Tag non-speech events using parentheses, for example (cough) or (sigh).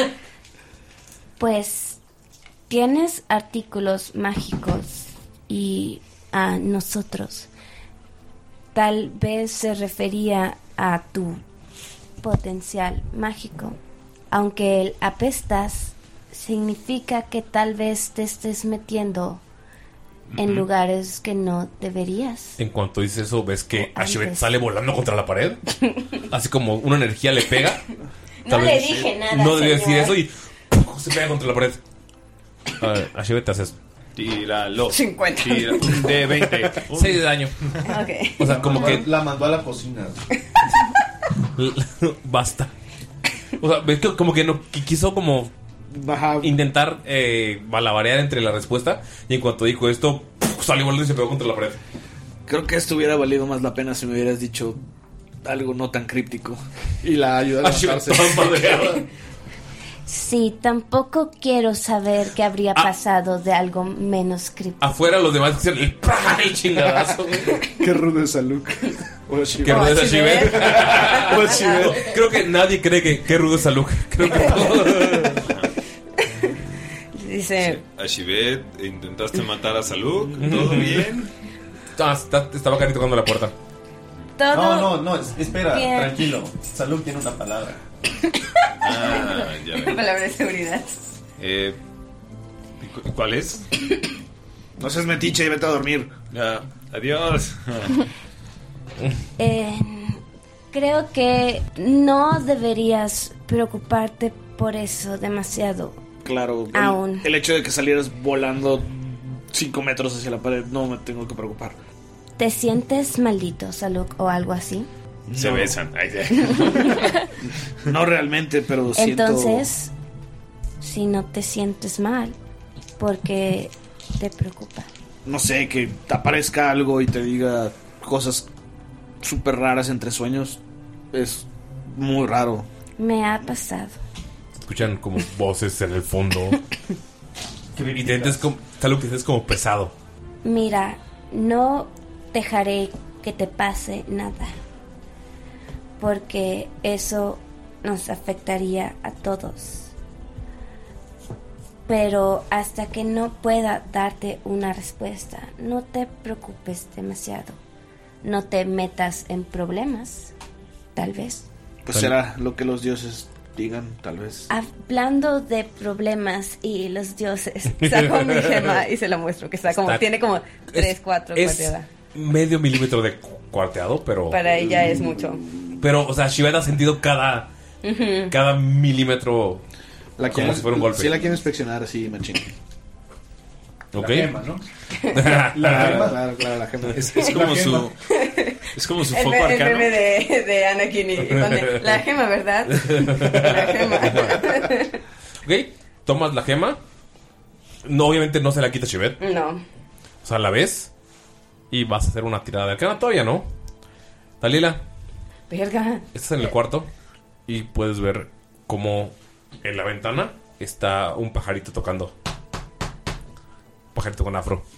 Pues tienes artículos mágicos y a nosotros. Tal vez se refería a tu potencial mágico. Aunque el apestas significa que tal vez te estés metiendo en Ujú. lugares que no deberías. En cuanto dices eso, ves que Ashibet antes. sale volando contra la (laughs) pared. Así como una energía le pega. No Tal le vez dije nada, No debió decir señor. eso y se pega contra la pared. A ver, Ashibet, te haces. Tíralo. 50. Tira un (laughs) de 20. 6 de daño. Ok. O sea, como que La mandó a la cocina. Basta. O sea, ves que como que no que quiso como intentar eh, balabarear entre la respuesta y en cuanto dijo esto, ¡puf! salió volando y se pegó contra la pared. Creo que esto hubiera valido más la pena si me hubieras dicho algo no tan críptico. Y la ayuda a Ah, sí, levantarse. toda madreada. Sí, tampoco quiero saber qué habría pasado de algo menos críptico. Afuera los demás hicieron el, ¡pra! el (laughs) chingadazo. (laughs) Qué rudo es a Luke. Qué rudo es Pues Ashibet. (laughs) Creo que nadie cree que qué rudo es Luke. (laughs) Creo que Dice. Ashibet, intentaste matar (laughs) a Saluk. Todo bien. Ah, está- estaba cari tocando la puerta. Todo. Oh, No, no, no, es- espera, Bien. tranquilo. Salud tiene una palabra. Ah, ya veo. (laughs) Palabra de seguridad. Eh, ¿cu- ¿Cuál es? (coughs) No seas metiche, vete a dormir. (laughs) adiós. Eh, creo que no deberías preocuparte por eso demasiado. Claro, el- Aún. El, hecho de que salieras volando 5 metros hacia la pared, no me tengo que preocupar. ¿Te sientes maldito, Salud, o algo así? Se besan. Ay, ya. (laughs) No realmente, pero siento. Entonces, si no te sientes mal, porque te preocupa. No sé, que te aparezca algo y te diga cosas súper raras entre sueños. Es muy raro. Me ha pasado. Escuchan como voces en el fondo. y te sientes como, Saluk, te sientes como pesado. Mira, no dejaré que te pase nada, porque eso nos afectaría a todos. Pero hasta que no pueda darte una respuesta, no te preocupes demasiado. No te metas en problemas, tal vez. Pues será lo que los dioses digan, tal vez. Ah. Hablando de problemas y los (laughs) dioses, Saco mi gema y se la muestro, que está como. Está- tiene como 3, 4 es- Medio milímetro de cu- cuarteado, pero. Para ella es mucho. Pero, o sea, Shivet ha sentido cada, Ujú. cada milímetro La como quiero- si fuera un golpe. Sí, la quiero inspeccionar así, machín. Ok. gema, ¿no? (laughs) (laughs) Claro, claro, claro, la gema. Es, es como La gema. su. Es como su el, foco be- el arcano. meme de, de Anakin y (laughs) pone, la gema, ¿verdad? (laughs) Ok, tomas la gema. No, obviamente no se la quita Shivet. No. O sea, la ves. Y vas a hacer una tirada de arcana. Todavía no. Dalila, Verga. estás en el cuarto. Y puedes ver cómo en la ventana está un pajarito tocando. Pajarito con afro.